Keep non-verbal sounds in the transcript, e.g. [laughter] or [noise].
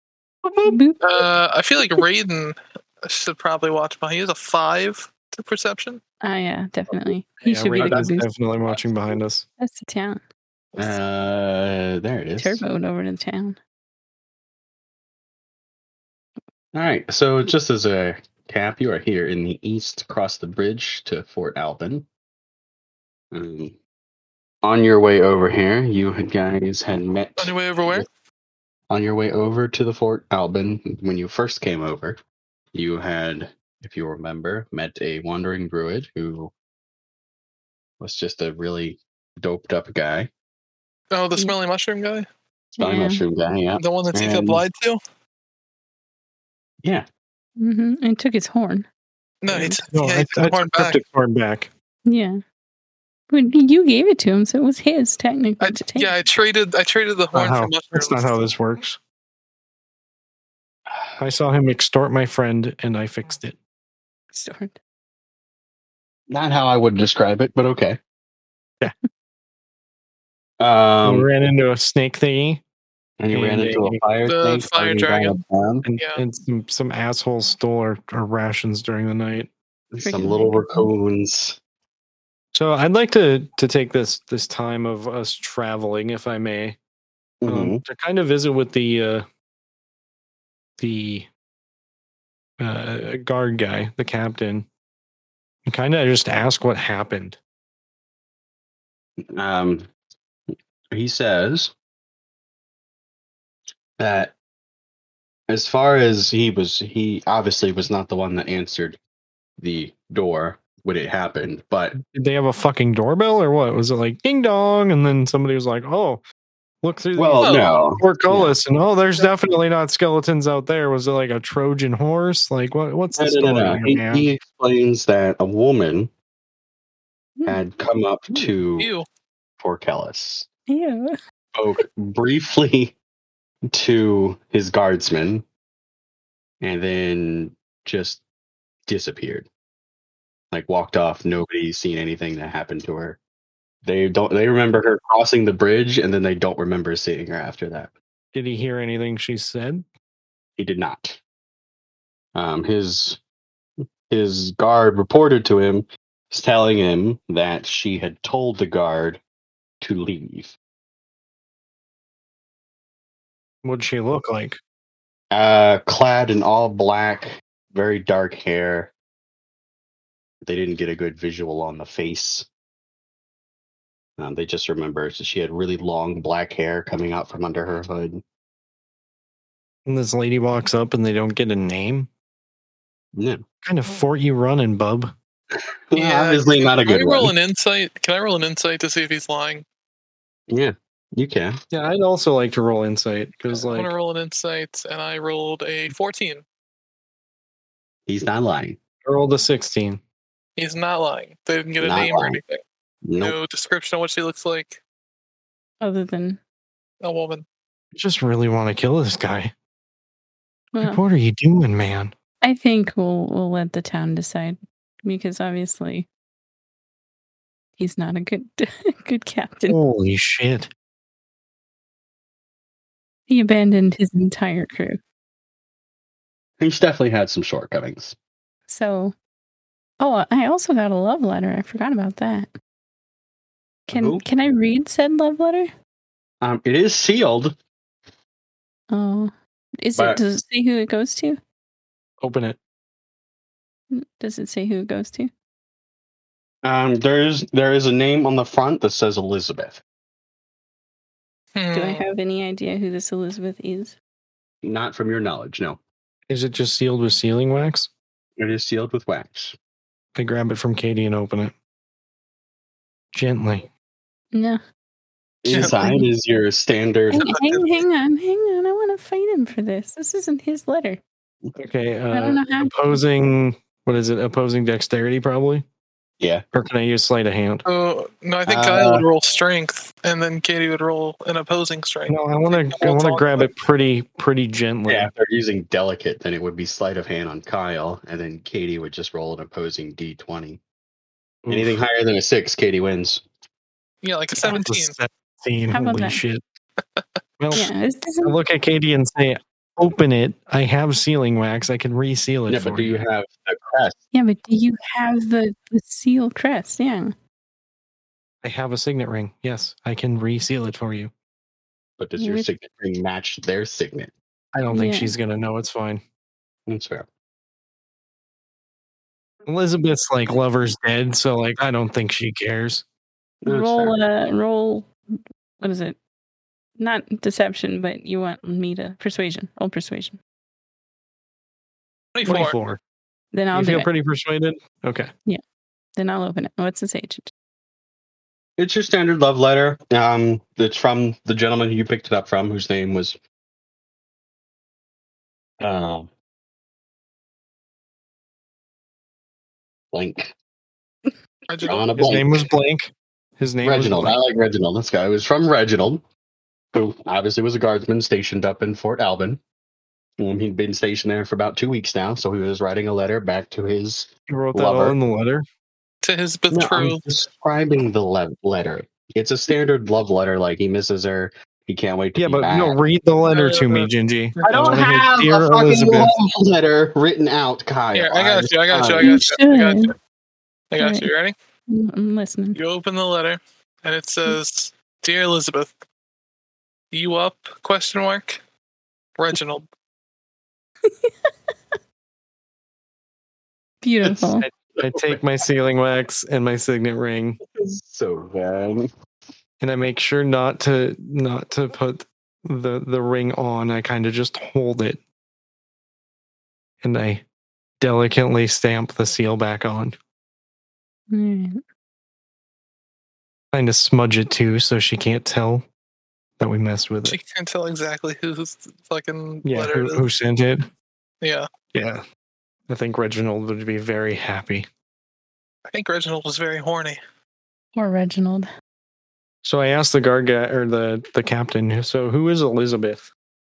Boop. Uh, I feel like Raiden should probably watch behind. He has a five to perception. Oh yeah, definitely. He yeah, should be the Raiden's caboose. definitely watching behind us. That's the town. Uh, there it is. Turboed over to the town. All right. So just as a cap, you are here in the east, across the bridge to Fort Alban. Um, on your way over here, you had- guys had met On your way over where? on your way over to the Fort Alban, when you first came over, you had, if you remember, met a wandering druid who was just a really doped up guy. Oh, the smelly mushroom guy, Spy Yeah. mushroom guy, yeah. the one that Teacup And- lied to. Yeah. hmm And took his horn. No, he t- No, yeah, I, he took the I horn back. took horn back. Yeah. But you gave it to him, so it was his technically. I, to take. yeah, I traded. I traded the horn Not how- for mushrooms. Uh-huh. that's not how this works. I saw him extort my friend, and I fixed it. Sword. Not how I would describe it, but okay. Yeah. I Um, ran into a snake thingy, and you ran and into a a- fire, The thing, fire so you got dragon. down. and, Yeah. and some, some asshole stole our, our rations during the night. some Freaking little dragon. Oh, raccoons. So I'd like to to take this this time of us traveling, if I may, um, Mhm. to kind of visit with the uh, the uh, guard guy, the captain, and kind of just ask what happened. um, he says that as far as he was, he obviously was not the one that answered the door when it happened, but Did they have a fucking doorbell or what? Was it like ding dong? And then somebody was like, "Oh, look through the well, no, portcullis," and oh, there's definitely not skeletons out there. Was it like a Trojan horse? Like what? What's no, the no, story? no, no. here, He, man? he explains that a woman Hmm. had come up to You. Porcellus, Ew. spoke briefly to his guardsman, and then just disappeared. Like walked off. Nobody's seen anything that happened to her. They don't. They remember her crossing the bridge, and then they don't remember seeing her after that. Did he hear anything she said? He did not. Um, his his guard reported to him, telling him that she had told the guard to leave. What'd she look like? uh clad in all black very dark hair they didn't get a good visual on the face um, they just remember she had really long black hair coming out from under her hood And this lady walks up and they don't get a name. yeah. kind of Oh. fort you running, bub? Yeah, obviously not a Can I good roll one an insight? Can I roll an insight to see if he's lying? yeah you can Yeah, I'd also like to roll insight because I like want to roll an insight, and I rolled a fourteen. he's not lying I rolled a sixteen. He's not lying. They didn't get a Not name or lying. anything. nope. No description of what she looks like. Other than A woman. I just really want to kill this guy. Like, Uh-huh. well, what are you doing, [laughs] man? I think we'll we'll let the town decide because obviously he's not a good [laughs] good captain. Holy shit! He abandoned his entire crew. he's definitely had some shortcomings So, oh, I also got a love letter. I forgot about that. Can Who? can I read said love letter? um it is sealed Oh, Is But- it? Does it say who it goes to? Open it. Does it say who it goes to? Um, there's there is a name on the front that says Elizabeth. Do I Hmm. have any idea who this Elizabeth is? Not from your knowledge, no. Is it just sealed with sealing wax? It is sealed with [laughs] wax. I grab it from Katie and open it gently. No. Yeah. Inside is your standard. Hang, hang, hang on, hang on. I want to fight him for this. This isn't his letter. Okay. I don't Uh, know how. opposing. What is it? Opposing dexterity, probably. Yeah. Or can I use sleight of hand? So no, I think Kyle Uh, would roll strength, and then Katie would roll an opposing strength. No, I want to. I want to grab it pretty, pretty gently. Yeah, if they're using delicate, then it would be sleight of hand on Kyle, and then Katie would just roll an opposing D20. Oof. Anything higher than a six, Katie wins. Yeah, like That a was seventeen. 17, How about Holy that? [laughs] shit. Well, Yeah, this doesn't- I look at Katie and say, "Open it. I have sealing wax. I can reseal it Yeah, for but do you." you have the crest? yeah, but do you have the, the seal crest? Yeah. I have a signet ring. Yes, I can reseal it for you. But does your With- signet ring match their signet? I don't think Yeah. she's gonna know. It's fine. That's fair. Elizabeth's like lover's dead, so like I don't think she cares. That's roll, uh, roll, what is it? Not deception, but you want me to persuasion. Roll persuasion. Twenty-four. Twenty-four. Then I'll you do feel it. pretty persuaded. Okay. Then I'll open it. What's this agent? It's your standard love letter. Um, it's from the gentleman who you picked it up from, whose name was. Um. Blank. Reginald. John a His blank. name was Blank. His name Reginald. was I Blank. like Reginald. This guy was from Reginald, who obviously was a guardsman stationed up in Fort Alban. Um, he'd been stationed there for about two weeks now, so he was writing a letter back to his. You wrote that all Lover. in the letter. to his No, I'm betrothed. describing the le- letter. It's a standard love letter. Like he misses her. He can't wait to Yeah, be but back. no, read the letter to me, Uh, Gingy. I don't wanna hear have Dear a fucking Elizabeth. love letter written out, Kyle. Here, I got you. I got you. I I'm got you. I got You you. I got should. you. You ready? I'm I'm listening. You open the letter, and Hmm. it says, "Dear Elizabeth, you up?" Question mark. Reginald. Beautiful. I take my sealing wax and my signet ring [laughs] so bad. and I make sure not to not to put the the ring on. I kind of just hold it, and I delicately stamp the seal back on. Alright. Kind of smudge it too, so she can't tell that we messed with She it. can't tell exactly whose fucking Hmm. Yeah, letter who, it is. who sent it? Yeah, Yeah, I think Reginald would be very happy. I think Reginald was very horny. Or Reginald. So I asked the guard guy or the the captain. So who is Elizabeth?